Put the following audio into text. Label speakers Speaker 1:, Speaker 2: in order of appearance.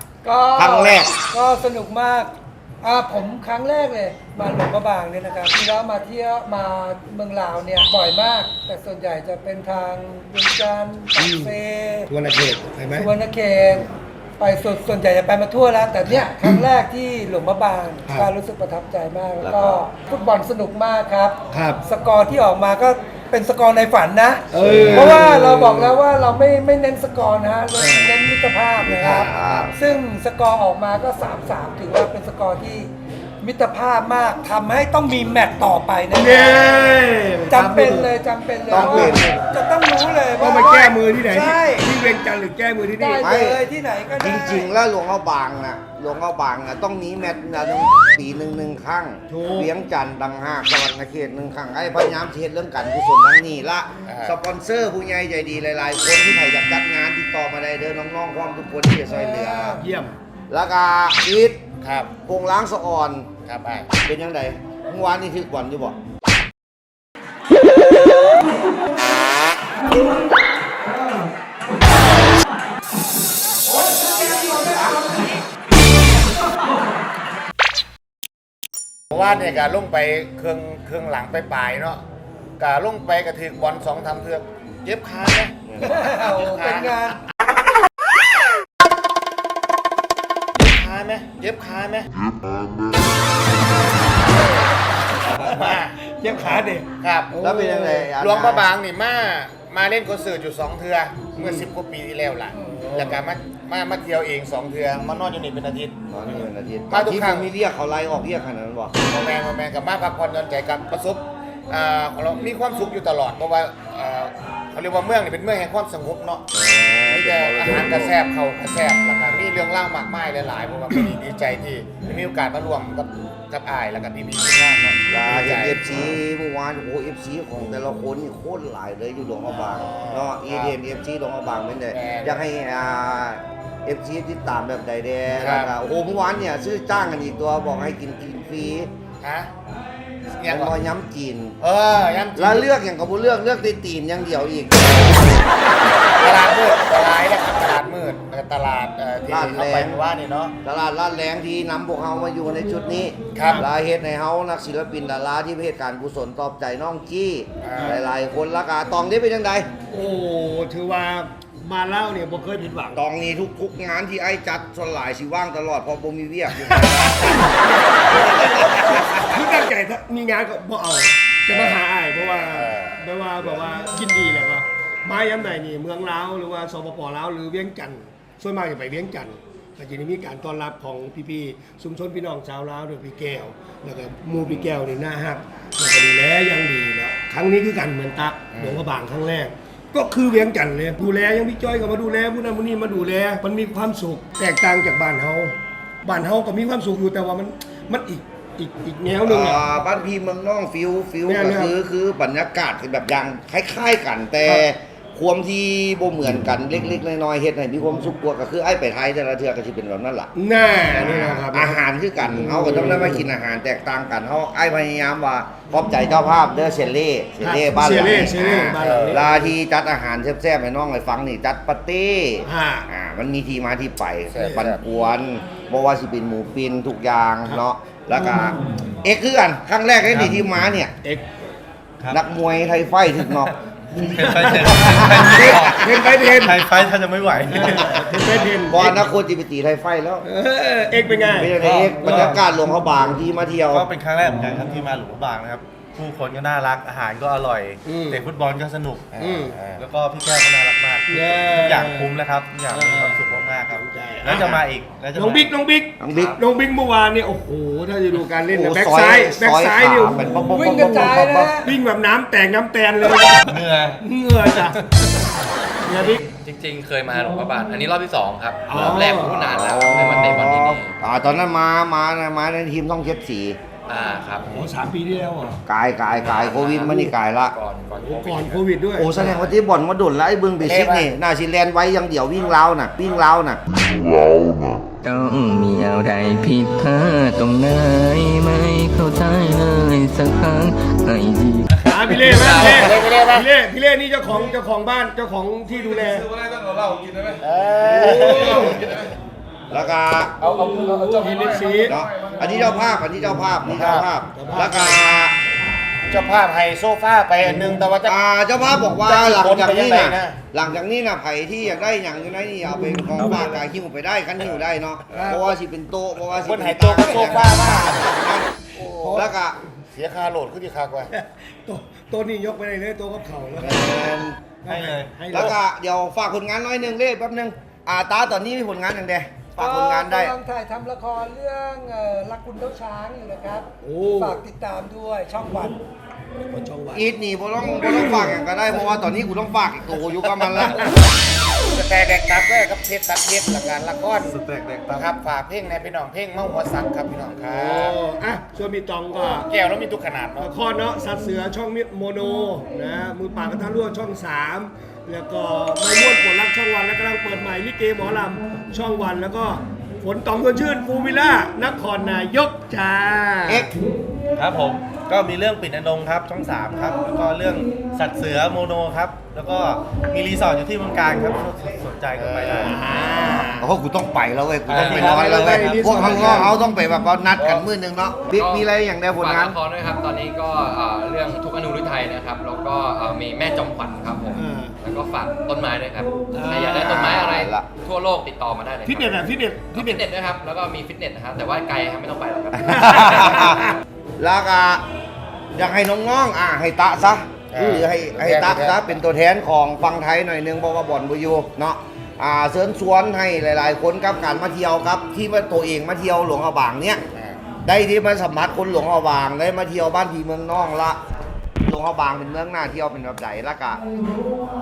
Speaker 1: ก็
Speaker 2: ครั้งแรก
Speaker 1: ก็สนุกมาก อ่าผมครั้งแรกเลยมาหลวงพระบางเนี่ยนะครับที่แล้วมาเที่ยวมาเมืองลาวเนี่ยบ่อยมาก แต่ส่วนใหญ่จะเป็นทางบุญจันทร์ปักเซ
Speaker 3: ทวนเขตใช่ไหม
Speaker 1: สุวรรณเขตไปส่วนส่วนใหญ่จะไปมาทั่วแล้ว แต่เนี่ยครั้งแรกที่หลวงพระบางก็รู้สึกประทับใจมาก แล้วก็ฟุตบอลสนุกมากครับ
Speaker 3: ครับ
Speaker 1: สกอร์ที่ออกมาก็ เป็นสกอร์ในฝันนะ
Speaker 3: เออ
Speaker 1: เพราะว่าเราบอกแล้วว่าเราไม่ไม่เน้นสกอร์นะฮะเราเน้นมิตรภาพนะครับ
Speaker 2: ครับ
Speaker 1: ซึ่งสกอร์ออกมาก็3-3ถือว่าเป็นสกอร์ที่มิตรภาพมากทำให้ต้องมีแมตช์ต่อไปนะ
Speaker 3: เย้
Speaker 1: จำเป็นเลยจำเป็นเลย
Speaker 2: ต้องเป็น
Speaker 1: ว่าจะต้องรู้เลย
Speaker 3: ว่ามาแก้มือที่ไหน
Speaker 1: ใช่
Speaker 3: ที่เวียงจันทร์หรือแก้มือที่นี่
Speaker 1: ได้เลยที่ไหนก็
Speaker 2: จ
Speaker 1: ได้
Speaker 2: ริงๆ แล้วหลวงเอาบางนะ หลวงเอาบางนะต้องหนี้แมตช์นะต้องปีหนึ่งหนึ่งครั้ง
Speaker 3: ถูก
Speaker 2: เลี้ยงจันทร์ดังห้าสวรรณเขตหนึ่งครั้งไอ้พยายามเทศเรื่องการกุศลทั้งนี้ละ
Speaker 3: อ่า
Speaker 2: สปอนเซอร์ผู้ใหญ่ใจดีหลาย ๆ คนที่ใครอยากจัดงานติดต่อมาได้เด้อน้องๆพร้อมทุกคนที่จะช่วยเหลือ
Speaker 3: เยี่ยม
Speaker 2: แล้วก็อีท
Speaker 3: ครับ
Speaker 2: โปงล้างสะอ่อน
Speaker 3: ครับไป
Speaker 2: เป็นยังไงเมื่อวานนี่ถือก่อนอยู่บ่
Speaker 4: ว่าเนี่ยก็ลงไปเครื่องเครื่องหลังไปปลายเนาะก็ลงไปกระถือบอลสองทำเทือกเจ็บขาเนาะ
Speaker 1: เป็นงานเจ็บขา
Speaker 4: ไหมเจ็บขาไหม
Speaker 3: เจ็บขาเด็ก
Speaker 4: ครับ
Speaker 2: แล้วเป็นยังไง
Speaker 4: หลวงพระบางนี่มามาเล่นคอนเสิร์ตอยู่สองเทือเมื่อสิบกว่าปีที่แล้วล่ะ แล้วก็มามามาเที่ยวเองสองเทือมานอนอยู่นี่เป็นอาทิตย์
Speaker 2: ตอนนี้เป็นอาทิตย์
Speaker 4: มาทุก
Speaker 2: ที่
Speaker 4: ครั้
Speaker 2: ผ
Speaker 4: ง
Speaker 2: มมีเรียกเขาไล่ออกเรียกขนาดนั้นบ่
Speaker 4: โมแมนโมแมนกับมาพักผ่อนหย่อนใจกับประสบอ่าของเรามีความสุขอยู่ตลอดเพราะว่าอ่าเขาเรียกว่าเมืองนี่เป็นเมืองแห่งความสงบเนาะมีแต่อาหารกระแซบเขากระแซบแล้วก็มีเรื่องเล่ามากมายหลายๆเพราะว่าไม่ดีใจที่ได้มีโอกาสมาร่วมกับ กับอายแล้วก็พี่พี่ทีมงานเนาะ
Speaker 2: ลา
Speaker 4: ดี
Speaker 2: เห็
Speaker 4: ใจ
Speaker 2: นเอฟซีเมื่อวานโอ้โหเอฟซีของแต่ละคนนี่โคตรหลายเลยอยู่หลวงพระบางเนาะอีเดนเอฟซีหลวงพระบางเป็นไงอยากให้อ่าเอฟซีติดตามแบบใดแดงนะครับโอ้โหเมื่อวานเนี่ยซื้อจ้างกันอีกตัวบอกให้กินกินฟรี
Speaker 4: ฮะ
Speaker 2: อ
Speaker 4: ยั
Speaker 2: ยังง
Speaker 4: ก่
Speaker 2: พ
Speaker 4: อ
Speaker 2: อนย้ำจีน
Speaker 4: เออย้ำจีน
Speaker 2: แล้วเลือกอย่างกับบุเลือกเลือกตีตีนอย่างเดียวอีก
Speaker 4: ตลาดมืดตลาดนะครับตลาดมืดแล้วก็ตลาดเอ่อที่
Speaker 2: ลาด
Speaker 4: เข้า
Speaker 2: แรง
Speaker 4: ไปเมื่อว่านนี่เนาะ
Speaker 2: ตลาดลาดแรงที่นำพวกเขามาอยู่ในจุดนี้
Speaker 4: ครับ
Speaker 2: ลาเหตุในเฮานักศิลปินดาราที่เพศการกุศลตอบใจน้องกี้
Speaker 4: อ่า
Speaker 2: หลายๆ คนละกาตองนี้เป็นยังไง
Speaker 3: โอ้ถือว่ามาเล่าเนี่ยบ่เคยผิดหวัง
Speaker 2: ตองนี้ทุกๆงานที่ไอ้จัดส่วนหลายสิว่างตลอดเพอบ่มีเวียกอยู่
Speaker 3: คือตั้งใจถ้ามีงานก็บ่เอาจะมาหาอ้ายเพราะว่า
Speaker 4: เออ
Speaker 3: แปลว่าแบบว่ายินดีแหละว่ามาย้ำใดนี่เมืองลาวหรือว่าสปปลาวหรือเวียงจันทน์ส่วนมากจะไปเวียงจันทน์แต่ทีนี้มีการต้อนรับของพี่ๆชุมชนพี่น้องชาวลาวด้วยพี่แก้วแล้วก็หมูพี่แก้วนี่น่าฮักแล้วก็ดูแลอยังดีแล้วครั้งนี้คือกันเหมือนตักหลวงพระบางครั้งแรก ก็คือเวียงจันทน์เลยดูแลยังพี่จ้อยก็มาดูแลผู้นั้นผู้นี้มาดูแลมันมีความสุขแตกต่างจากบ้านเฮาบ้านเฮาก็มีความสุขอยู่แต่ว่ามันมันอีก อีกอีกแนวหนึงอะ
Speaker 2: อ่าบ้านพี่เมืองน้องฟิวฟิว
Speaker 3: แม่น
Speaker 2: ก็
Speaker 3: ครับ
Speaker 2: คือคือบรรยากาศคือแบบอย่างคล้าย ๆกัน แต่
Speaker 3: ครับ
Speaker 2: ความที่บ่เหมือนกันเล็กๆน้อยๆเฮ็ดให้มีความสุขกว่าก็คือไอ้ไปไทยแต่ละเทื่อก็สิเป็นแบบนั้นล่ะ
Speaker 3: แน่นี่นะครับ
Speaker 2: อาหารคือกันเขาก็ต้องได้มากินอาหารแตกต่างกันเขาไอ้พยายามว่าขอบใจเจ้าภาพเด้อเชลเล่เชลเล่บ้านหลัง
Speaker 3: เชลเล่
Speaker 2: นี้
Speaker 3: เชลเล่บ้านหลังนี้
Speaker 2: ลาที่จัดอาหารแซ่บๆให้น้องให้ฟังนี่จัดปาร์ตี้
Speaker 3: อ่า
Speaker 2: อ่ามันมีที่มาที่ไป
Speaker 4: แซ่บ
Speaker 2: ปันกวนบ่ว่าสิเป็นหมูปิ้นทุกอย่างเนาะ แล้วก็เอ็กคือกันครั้งแรกได้ที่ที่มาเนี่ย
Speaker 3: เอ็ก
Speaker 2: นักมวยไทยไฟถึกเนาะ
Speaker 3: เทนไปเทน
Speaker 5: ไทยไฟท์ถ้าจะไม่ไหว
Speaker 3: เทนไปเทน
Speaker 2: บอลนักโคจิปตีไทยไฟแล้ว
Speaker 3: เออเอ็กเป็นไง
Speaker 2: เป็นยังไงเอ็กบรรยากาศหลวงเขาบางที่มาเที่ยว
Speaker 5: ก็เป็นครั้งแรกเหมือนกันครับที่มาหลวงพระบางนะครับ ผู้คนก็น่ารักอาหารก็อร่อย
Speaker 3: อืม
Speaker 5: เตะฟุตบอลก็สนุก
Speaker 3: อืม
Speaker 5: แล้วก็พี่แก้วก็น่ารักมาก
Speaker 3: เย้
Speaker 5: ทุกอย่างคุ้มแล้วครับทุกอย่างมีความสุขมากๆครับ
Speaker 3: ใช่
Speaker 5: แล้วจะมาอีกแล้วจะ
Speaker 3: น้อง
Speaker 5: มา
Speaker 3: บิ๊กน้องบิ๊ก
Speaker 2: น้องบิ๊ก
Speaker 3: น้องบิ๊กเมื่อวานเนี่ยโอ้โหถ้าจะดูการเล่นนะ
Speaker 2: โอ้
Speaker 3: แบ็ค
Speaker 2: ซอย
Speaker 3: ซ้ายแบ็ค
Speaker 2: ซอย
Speaker 3: ซ้ายเนี่ย
Speaker 2: ขาเป็นป๊อปป๊อป
Speaker 1: วิ่งกระจายนะ
Speaker 3: วิ่งแบบน้ำแตกน้ำแตนเลย
Speaker 5: เหนื่อย
Speaker 3: เหงื่อจ้ะเนี่ยบิ๊ก
Speaker 6: จริงๆ เคยมาหลวงพระบางอันนี้รอบที่สองครับ
Speaker 3: อ๋อ
Speaker 6: รอบแรกผมนานแล้วเคยมาเตะบอลที่นี่
Speaker 2: อ่าตอนนั้นมา มานะมาในทีมต้องเช็ดสี
Speaker 6: อ่าครับ
Speaker 3: โอ้สามปีที่แล้วเหรอะ
Speaker 2: กายกายกายโควิดมันนี่กายละ
Speaker 6: ก่อนก่อน
Speaker 3: โอ้ก่อนโควิดด้วย
Speaker 2: โอ้แสดงว่าที่บอลมาโดนแล้วไอ้เบิ้งเบสิกนี่น่าชิแลนไว้อยังเดียววิ่งเล้าวน่ะ วิ่งเล้าวน่ะ
Speaker 7: ต้องมีอะไรผิดพลาดตรงไหนไม่เข้าใจเลยสักครั้งให้ดี
Speaker 3: อะพี่เล่ไหมพี่เล่
Speaker 4: พี่เล่ไหม
Speaker 3: พี่เล่พี่เล่นี่เจ้าของเจ้าของบ้านเจ้าของที่ดูแล
Speaker 4: เอ
Speaker 3: โอ้
Speaker 4: อ
Speaker 2: แล้วก็
Speaker 4: เอาเอาเอาเจ้า
Speaker 3: เฮลิซี
Speaker 2: เนาะอันนี้เจ้าภาพอันนี้เจ้าภาพนี่เจ้าภาพแล้วก็
Speaker 4: เจ้าภาพให้โซฟาไปอันหนึงแต่ว่าจะ
Speaker 2: อ่าเจ้าภาพบอกว่า
Speaker 4: จะมี
Speaker 2: หลังจากนี้
Speaker 4: ผลไปยังไง
Speaker 2: น่ะ
Speaker 4: นะ
Speaker 2: หลังจากนี้น่ะไผ่ที่อยากได้อย่างอยู่ไหนนี่เอาเป็นของฝากกายหิ้วไปได้คันหิ้วได้เนาะเพราะว่าสิเป็นโต๊ะเพราะว่าสิ
Speaker 4: คน
Speaker 2: เป็
Speaker 4: หายตัวก็โซฟามาก
Speaker 2: แล้วก็
Speaker 4: เสียค่าโหลดขึ้นที่คากว่า
Speaker 3: ตัวตัวนี้ยกไปเลยเลยตัวกับเข่าแล้ว
Speaker 5: ให้เลย
Speaker 3: ให้
Speaker 2: แล้วก็เดี๋ยวฝากผลงานน้อยหนึงเล่แป๊บนึงอ่าตาตอนนี้มีผลงานอย่างเด ฝากผลงานได้
Speaker 1: กำลังถ่ายทำละครเรื่องเอ่อรักคุณเท้าช้างอยู่นะครับ
Speaker 3: โอ้
Speaker 1: ฝากติดตามด้วยช่องวัน
Speaker 3: คนช่องวัน
Speaker 2: อีทนี่บ่ต้องบ่ต้องฝากอย่างก็ได้ เพราะว่าตอนนี้กูต้องฝากอีกตัวอยู่กับมันแล้ว
Speaker 4: แต่แดกตับแรกกับเพชรตัดเพชรหลักการละก้อน
Speaker 5: สเต็กเด็กตาม
Speaker 4: นะครับฝากเพลงในพี่น้องเพลงเมาหัวสักครับพี่น้องครั
Speaker 3: โอ้
Speaker 4: บ
Speaker 3: อะส่วนมีตองก็
Speaker 4: แก้วแล้วมีทุกขนาด
Speaker 3: ละ
Speaker 4: เนาะ
Speaker 3: ครเนาะสัตว์เสือช่องมิโมโนนะมือปรากกระทะรั่วช่อง3 แล้วก็ไม่ม่วนปวดรักช่องวัน แล้วกำลังเปิดใหม่ลิเกหมอลำช่องวันแล้วก็ฝนตองชวนชื่นฟูวิลล่านครนายกจ้า
Speaker 2: เอ็ก
Speaker 5: ครับผมก็มีเรื่องปิดอนงครับช่อง 3 ครับ แล้วก็เรื่องสัตว์เสือโมโนครับ แล้วก็มีรีสอร์ทอยู่ที่เมืองการครับสนใจก็ไปได้
Speaker 2: โอ้โหกูต้องไปแล้วเว้ยกูต้องไปนอน
Speaker 3: ไป
Speaker 2: แล้วเว้ย
Speaker 3: ไปไป
Speaker 2: พวกข้างนอกเขาต้องไปแบบว่านัดกันมื้อนึงเนาะบิ๊กมีอะไรอย่างใดผลงาน
Speaker 6: ฝากละครด้วยครับ ตอนนี้ก็เอ่อเรื่องทุกอนุรุไทยนะครับ แล้วก็เอ่อมีแม่จอมขวัญครับผม
Speaker 3: อ่า
Speaker 6: แล้ว ก็ก็ฝากต้นไม้ด้วยครับใครอยากได้ต้นไม้อะไร
Speaker 2: ละ
Speaker 6: ทั่วโลกติดต่อมาได้เลย
Speaker 3: ฟิตเนสอะฟิตเนสฟิ
Speaker 6: ฟิ
Speaker 3: ต
Speaker 6: ต
Speaker 3: เน
Speaker 6: เน
Speaker 3: ส
Speaker 6: สด้วยครับ แล้วก็มีฟิตเนสนะครับ แต่ว่าไกลครับไม่ต้องไปหรอกครับ
Speaker 2: แล้วก็อยากให้น้องๆอะให้ตะซะหรือให้ให้ตะซะเป็นตัวแทนของฟังไทยหน่อยหนึงเพราะว่าบ่อนบุยูเนาะอ่าเชิญชวนให้หลาย ๆ คนกับการมาเที่ยวครับ ที่ว่าตัวเองมาเที่ยวหลวงอาบางเนี้ย
Speaker 4: อ่า
Speaker 2: ได้ที่มาสัมผัสคนหลวงอาบางได้มาเที่ยวบ้านพีเมืองน้องละ หลวงอาบางเป็นเมืองน่าเที่ยวเป็นแบบไหนแล้วก็